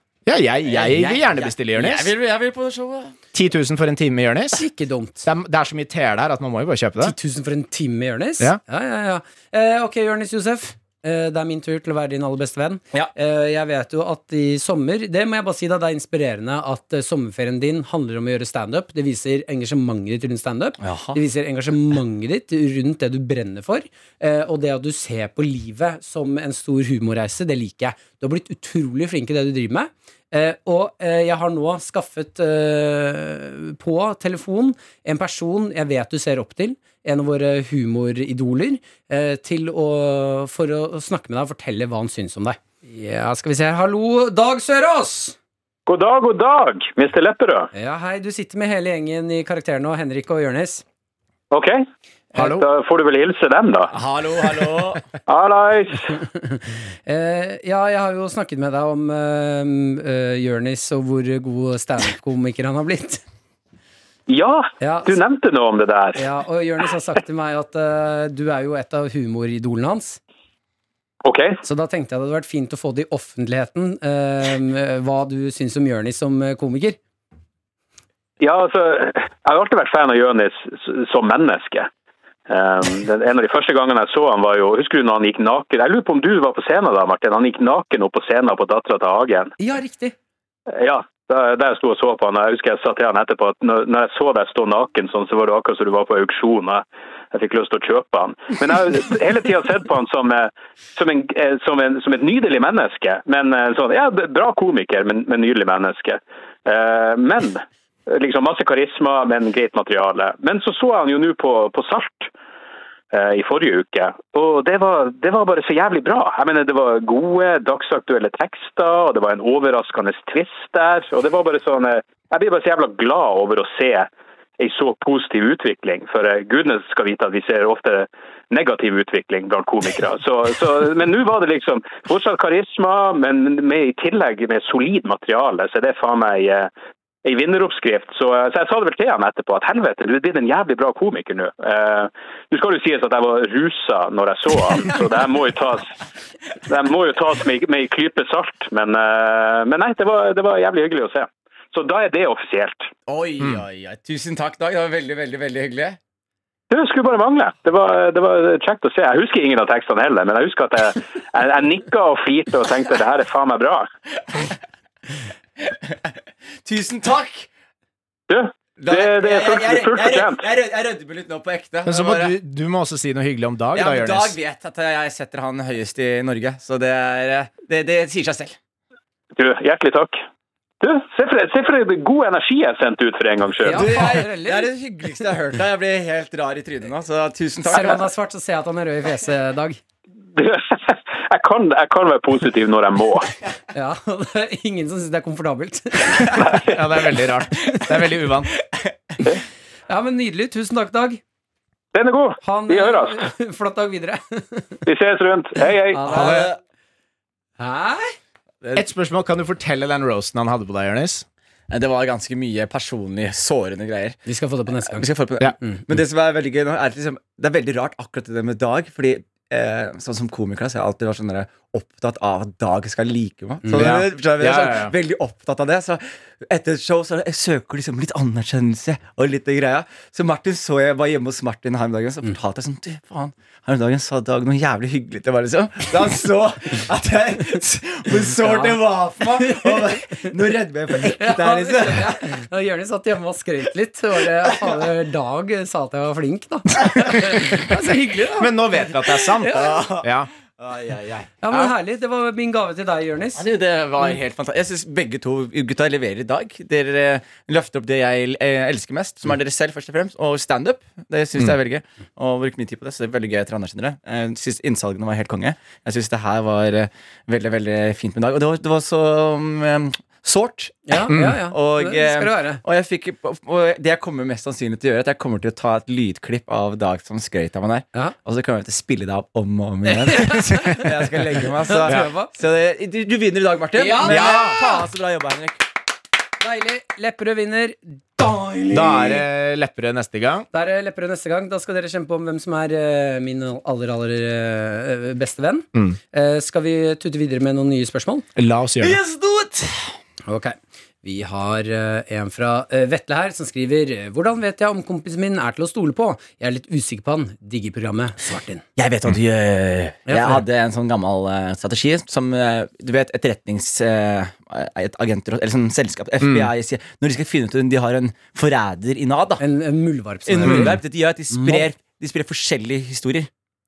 Ja, jeg, jeg vil gjerne bestille Jeg Jonis. vil, jeg vil på det showet. 10 000 for en time med Jonis. Ikke dumt. Det, er- det er så mye teer der at man må jo bare kjøpe det. 10 000 for en time, Jonis? Ja. ja, ja. ja. Eh, ok, Jonis Josef. eh, det er min tur til å være din aller beste venn. Ja. Eh, jeg vet jo at i sommer Det må jeg bare si da, det er inspirerende at eh, sommerferien din handler om å gjøre standup. Det viser engasjementet ditt rundt standup. Jaha. Det viser engasjementet ditt rundt det du brenner for. eh, og det at du ser på livet som en stor humorreise, det liker jeg. Du har blitt utrolig flink i det du driver med. Eh, og eh, jeg har nå skaffet eh, på telefon en person jeg vet du ser opp til, en av våre humoridoler, eh, til å, for å snakke med deg og fortelle hva han syns om deg. Ja, skal vi se her. Hallo, Dag Sørås! God dag, god dag, Mr. Lepperød. Ja, hei, du sitter med hele gjengen i karakteren nå, Henrik og Jørnis. Ok, Hallo. da får du vel hilse dem, da. Hallo, hallo. Hallais! Eh, ja, jeg har jo snakket med deg om eh, eh, Jørnis og hvor god standup-komiker han har blitt. Ja, Ja, du nevnte noe om det der. Ja, og Jørnis har sagt til meg at eh, du er jo et av humoridolene hans. Ok, Så da tenkte jeg det hadde vært fint å få det i offentligheten, eh, hva du syns om Jørnis som eh, komiker. ja, altså, jeg har alltid vært fan av Jonis s- som menneske. Um, den- en av de første gangene jeg så han var jo, husker du når han gikk naken? Jeg lurer på om du var på scenen da, Martin. Han gikk naken opp på scenen på datteren til Hagen. Ja, riktig. Ja, der, der jeg sto og så på han. Jeg husker jeg sa til han etterpå at når, når jeg så deg stå naken sånn, så var det akkurat som du var på auksjon. og Jeg, jeg fikk lyst til å kjøpe han. Men jeg har hele tida sett på han som, eh, som, en, eh, som, en, som et nydelig menneske. Men eh, sånn, ja, b- Bra komiker, men, men nydelig menneske. Eh, men liksom masse karisma, men greit materiale. Men så så jeg han jo nå på, på Salt eh, i forrige uke. Og det var, det var bare så jævlig bra. Jeg mener, det var gode, dagsaktuelle tekster, og det var en overraskende twist der. Og det var bare sånn eh, Jeg blir bare så jævla glad over å se ei så positiv utvikling. For eh, gudene skal vite at vi ser ofte negativ utvikling blant komikere. Så, så, men nå var det liksom fortsatt karisma, men med, i tillegg med solid materiale. Så det er faen meg eh, ei vinneroppskrift. Så, eh, så jeg sa det vel til han etterpå, at helvete, du er blitt en jævlig bra komiker nå. Eh, Nå skal det jo sies at jeg var rusa når jeg så han, så det her må jo tas, det her må jo tas med, med ei klype salt. Men, eh, men nei, det var, det var jævlig hyggelig å se. Så da er det offisielt. Oi, Mm. oi, oi. Tusen takk, Dag. Det var veldig, veldig veldig hyggelig. Det skulle bare mangle. Det var, det var kjekt å se. Jeg husker ingen av tekstene heller, men jeg husker at jeg, jeg, jeg nikka og flirte og tenkte det her er faen meg bra. Tusen takk! Du, det, det er fullt, fullt fortjent. Jeg, jeg, jeg rødmer litt nå på ekte. Men så Det må var- du, du må også si noe hyggelig om Dag, ja, da, men Dag Jonis. vet at jeg setter han høyest i Norge, så det, er, eh, det, det sier seg selv. Du, hjertelig takk. Du, se for, se for en god energi jeg sendte ut for en gangs skyld. Ja, Du, jeg, fader heller. det er det hyggeligste jeg har hørt deg. Jeg blir helt rar i trynet nå, så tusen Selv om han takk. er svart, så ser jeg at han er rød i fjeset, Dag. Du, Jeg kan, jeg kan være positiv når jeg må. Ja, og det er ingen som syns det er komfortabelt. Ja, det er veldig rart. Det er veldig uvant. Ja, men nydelig. Tusen takk, Dag. Den er god. Han, Vi høres. Flott dag videre. Vi ses rundt. Hei, hei. Ha det. Hæ? Et spørsmål, kan du fortelle den roasten han hadde på deg, Jonis? Det var ganske mye personlig sårende greier. Vi skal få det på neste Vi gang. skal få på det. Mm. Ja. Mm. Men det som er veldig gøy nå, er at liksom, det er veldig rart akkurat det der med Dag. Fordi eh, sånn som komiker så har jeg alltid vært sånn der opptatt av at Dag skal like meg. Så, Mm. Ja. skjønner du? Jeg er Ja, sånn ja, ja. Veldig opptatt av det. Så etter et show så jeg søker liksom litt anerkjennelse og litt det greia. Så Martin så jeg var hjemme hos Martin her om Mm. dagen, så fortalte jeg sånn Du, faen, her om dagen sa Dag noe jævlig hyggelig til meg, liksom. Da han så at jeg Hvor sårt det var for meg. Og nå redder jeg meg for ekte her, liksom. Ja, Jørnis satt hjemme og skrøt litt. Det var det fader Dag sa at jeg var flink, da. Det er så hyggelig, da. Men nå vet vi at det er sant. Ja. Ai, ai, ai. Ja, men Herlig. Det var min gave til deg, Jørnis. Ja, du, det var helt fantastisk Jeg synes begge to gutta leverer i dag Dere eh, løfter opp det jeg eh, elsker mest Mm. Som er dere selv først og fremst Og stand-up, det synes jeg er veldig gøy Og bruker mye tid på det, så det er veldig gøy at dere anerkjenner det Jeg synes innsalgene var helt konge Jeg synes det her var eh, veldig, veldig fint med dag Og det var, det var så um, sårt Ja, ja, ja. Mm. Og, det skal det være. eh, og, jeg fikk, og det jeg kommer mest sannsynlig til å gjøre Er at jeg kommer til å ta et lydklipp av Dag som skrøyt av han her Ja. Og så kommer jeg til å spille det av om og om igjen Så Jeg skal legge meg så, Det tror jeg på. så det, du, du vinner i dag, Martin Ja! Men, eh, Ja! faen, så bra jobba, Henrik Deilig. Lepperød vinner. Deilig! Da er det Lepperød neste gang. Da er det Lepperød neste gang. Da skal dere kjempe om hvem som er eh, min aller, aller eh, beste venn. Mm. Eh, skal vi tute videre med noen nye spørsmål? La oss gjøre det. Yes, do it! Ok. Vi har eh, en fra eh, Vetle her, som skriver Hvordan vet jeg om kompisen min er til å stole på? Jeg er litt usikker på han. Digger programmet. Svart inn. Jeg vet hva du gjør. Jeg Ja. hadde en sånn gammel eh, strategi som eh, du vet, etterretningsagenter eller sånn selskap, Mm. FBI, sier når de skal finne ut om de har en forræder i Nav, da. En, sånn en muldvarp. som En er- muldvarp. Det gjør at de sprer, de sprer forskjellige historier